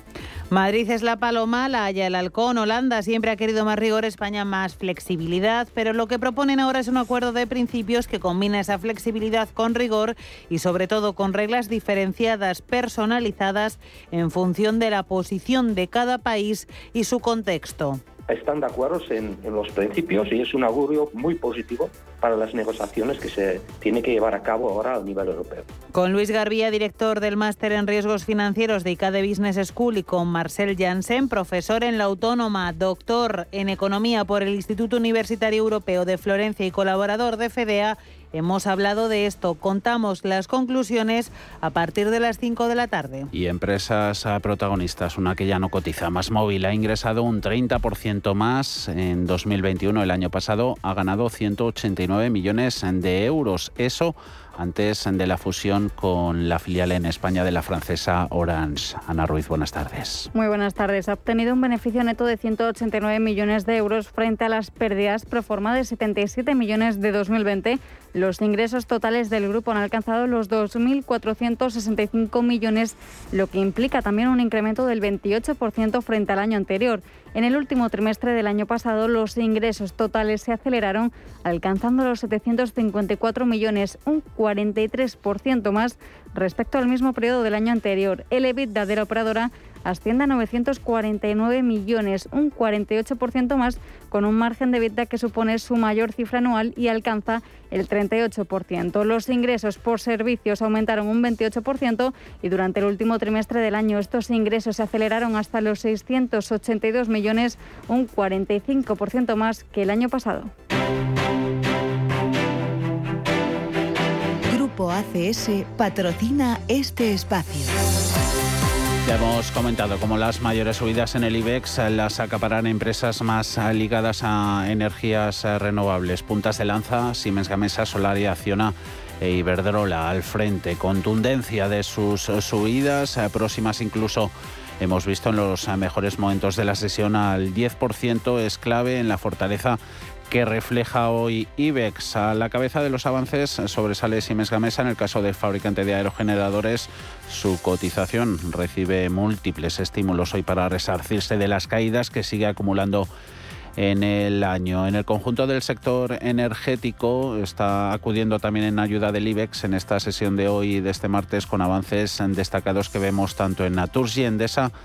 Madrid es la paloma, la Haya el halcón, Holanda siempre ha querido más rigor, España más flexibilidad, pero lo que proponen ahora es un acuerdo de principios que combina esa flexibilidad con rigor y sobre todo con reglas diferenciadas, personalizadas en función de la posición de cada país y su contexto. Están de acuerdo en, los principios y es un augurio muy positivo para las negociaciones que se tiene que llevar a cabo ahora a nivel europeo. Con Luis Garbía, director del Máster en Riesgos Financieros de ICADE Business School y con Marcel Janssen, profesor en la Autónoma, doctor en Economía por el Instituto Universitario Europeo de Florencia y colaborador de FEDEA, Hemos hablado de esto. Contamos las conclusiones a partir de las 5 de la tarde. Y empresas protagonistas, una que ya no cotiza, Más Móvil, ha ingresado un 30% más en 2021. El año pasado ha ganado 189 millones de euros. Eso antes de la fusión con la filial en España de la francesa Orange. Ana Ruiz, buenas tardes. Muy buenas tardes. Ha obtenido un beneficio neto de 189 millones de euros frente a las pérdidas pro forma de 77 millones de 2020. Los ingresos totales del grupo han alcanzado los 2.465 millones, lo que implica también un incremento del 28% frente al año anterior. En el último trimestre del año pasado, los ingresos totales se aceleraron, alcanzando los 754 millones, un 43% más respecto al mismo periodo del año anterior. El EBITDA de la operadora asciende a 949 millones, un 48% más, con un margen de EBITDA que supone su mayor cifra anual y alcanza el 38%. Los ingresos por servicios aumentaron un 28% y durante el último trimestre del año estos ingresos se aceleraron hasta los 682 millones, un 45% más que el año pasado. Grupo ACS patrocina este espacio. Ya hemos comentado cómo las mayores subidas en el IBEX las acaparan empresas más ligadas a energías renovables. Puntas de lanza, Siemens Gamesa, Solaria, Acciona e Iberdrola al frente. Contundencia de sus subidas, próximas incluso hemos visto en los mejores momentos de la sesión al 10% es clave en la fortaleza que refleja hoy IBEX. A la cabeza de los avances sobresale Siemens Gamesa. En el caso del fabricante de aerogeneradores, su cotización recibe múltiples estímulos hoy para resarcirse de las caídas que sigue acumulando en el año. En el conjunto del sector energético está acudiendo también en ayuda del IBEX en esta sesión de hoy, de este martes, con avances destacados que vemos tanto en Naturgy Endesa